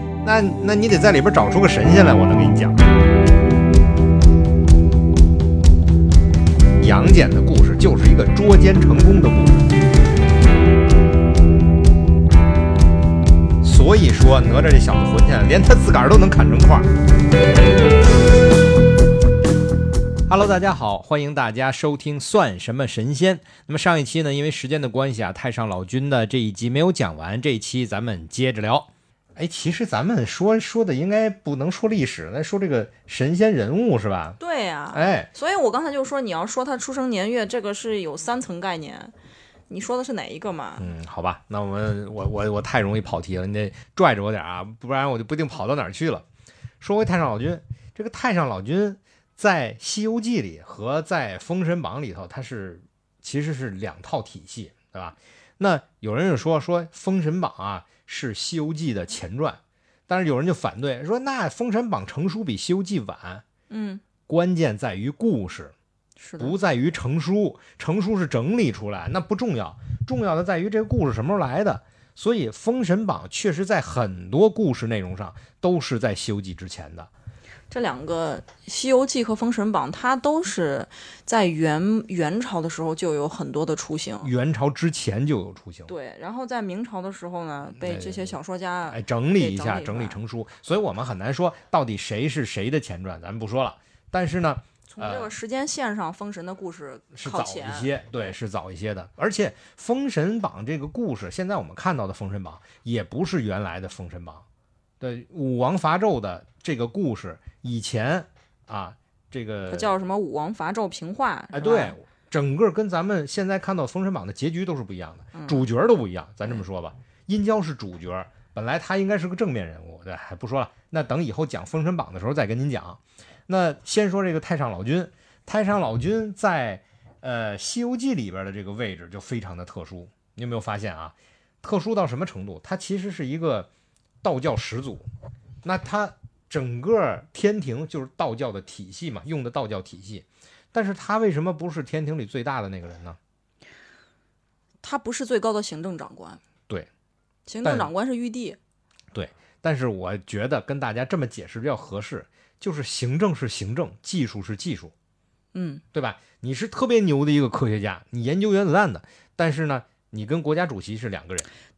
那那你得在里边找出个神仙来，我能给你讲。杨戬的故事就是一个捉奸成功的故事，所以说哪吒这小子混起来，连他自个儿都能砍成块儿。Hello，大家好，欢迎大家收听《算什么神仙》。那么上一期呢，因为时间的关系啊，太上老君的这一集没有讲完，这一期咱们接着聊。哎，其实咱们说说的应该不能说历史，那说这个神仙人物是吧？对呀、哎，所以我刚才就说，你要说他出生年月，这个是有三层概念，你说的是哪一个嘛？嗯，好吧，那我们我我我太容易跑题了，你得拽着我点儿啊，不然我就不一定跑到哪儿去了。说回太上老君，这个太上老君在《西游记》里和在《封神榜》里头，它是其实是两套体系，对吧？那有人就说说《封神榜啊》是《西游记》的前传，但是有人就反对说，那《封神榜》成书比《西游记》晚，嗯，关键在于故事。是的，不在于成书，成书是整理出来，那不重要，重要的在于这个故事什么时候来的。所以《封神榜》确实在很多故事内容上都是在《西游记》之前的。这两个《西游记》和《封神榜》，它都是在元元朝的时候就有很多的雏形。元朝之前就有雏形，哦对，然后在明朝的时候呢，嗯被这些小说家哎，整理一下，对整整理理一下成书。所以我们很难说到底谁是谁的前传，咱们不说了。但是呢，从这个时间线上，封神的故事呃是靠早前。一些，对，是早一些的。而且《封神榜》这个故事，现在我们看到的《封神榜》也不是原来的《封神榜》。对，武王伐纣的这个故事，以前啊，这个它叫什么？武王伐纣平话。哎，是吧对，，整个跟咱们现在看到《封神榜》的结局都是不一样的，嗯主角儿都不一样。咱这么说吧，殷郊是主角儿，本来他应该是个正面人物，对，不说了，那等以后讲《封神榜》的时候再跟您讲。那先说这个太上老君，太上老君在呃《西游记》里边的这个位置就非常的特殊，你有没有发现啊？特殊到什么程度？他其实是一个道教始祖，那他整个天庭就是道教的体系嘛，用的道教体系。但是他为什么不是天庭里最大的那个人呢？他不是最高的行政长官。对，行但政长官是玉帝。但是我觉得跟大家这么解释比较合适，就是行政是行政，技术是技术，嗯，对吧？你是特别牛的一个科学家，你研究原子弹的，但是呢，你跟国家主席是两个人。